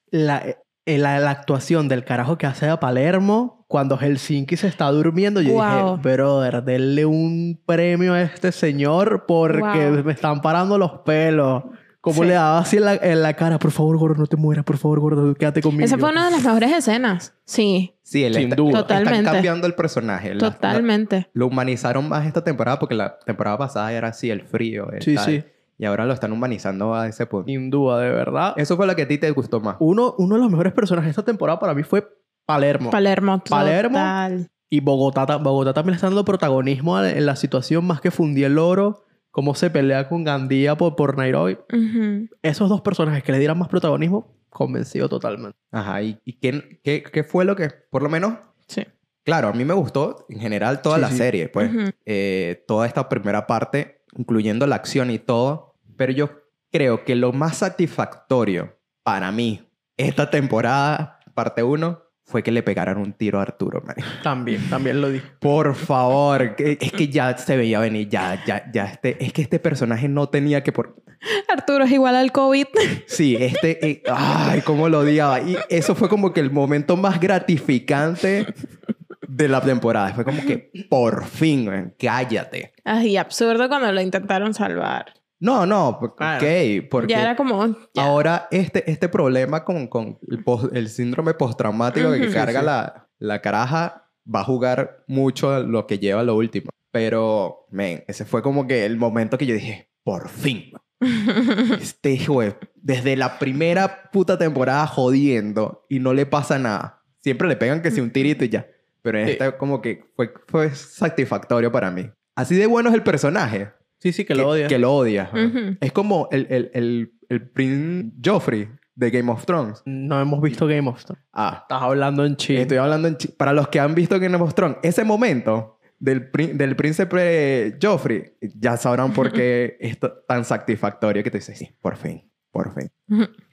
la, eh, la, la actuación del carajo que hace a Palermo cuando Helsinki se está durmiendo, yo Guau. dije, brother, denle un premio a este señor porque Guau. me están parando los pelos. Como Sí. le daba así en la, en la cara, por favor, gordo, no te mueras, por favor, gordo, quédate conmigo. Esa fue una de las mejores escenas. Sí, Sí, el Sin esta- duda. Totalmente. Están cambiando el personaje. La- totalmente. lo humanizaron más esta temporada porque la temporada pasada era así, el frío. el Sí, tal, sí, Y ahora lo están humanizando a ese punto. sin duda, de verdad. Eso fue lo que a ti te gustó más. Uno, uno de los mejores personajes de esta temporada para mí fue Palermo. Palermo. Palermo. total. Y Bogotá, ta- Bogotá también está dando protagonismo a- en la situación más que fundí el oro, cómo se pelea con Gandía por, por Nairobi. Ujú. Esos dos personajes que le dieran más protagonismo, convencido totalmente. Ajá. ¿Y, y quién- qué, qué fue lo que, por lo menos, Sí. claro, a mí me gustó en general toda Sí, la sí. serie, pues, Ujú. eh, toda esta primera parte, incluyendo la acción y todo. Pero yo creo que lo más satisfactorio para mí esta temporada, parte 1, fue que le pegaran un tiro a Arturo, man. También, también lo dije. Por favor, que- es que ya se veía venir, ya, ya, ya, este, es que este personaje no tenía que por... Arturo es igual al COVID. Sí, este, eh, ay, cómo lo odiaba. Y eso fue como que el momento más gratificante de la temporada. Fue como que, por fin, man, cállate. Ay, absurdo cuando lo intentaron salvar. No, no, ok, porque... Ya era como... ya. Ahora, este, este problema con, con el, pos- el síndrome postraumático que Ujú. carga La, la caraja va a jugar mucho lo que lleva a lo último. Pero, men, ese fue como que el momento que yo dije, por fin. Este hijo de- desde la primera puta temporada jodiendo y no le pasa nada. Siempre le pegan que si un tirito y ya. Pero en Sí. esta como que fue, fue satisfactorio para mí. Así de bueno es el personaje. Sí, sí, que lo odia. Que lo odias. ¿no? Ujú. Es como el, el, el, el Prince Joffrey de Game of Thrones. No hemos visto Game of Thrones. Ah, Estás hablando en chino. estoy hablando en chi- Para los que han visto Game of Thrones, ese momento del, prin- del príncipe Joffrey, ya sabrán por qué es t- tan satisfactorio que te dices, sí, por fin, por fin. Ujú.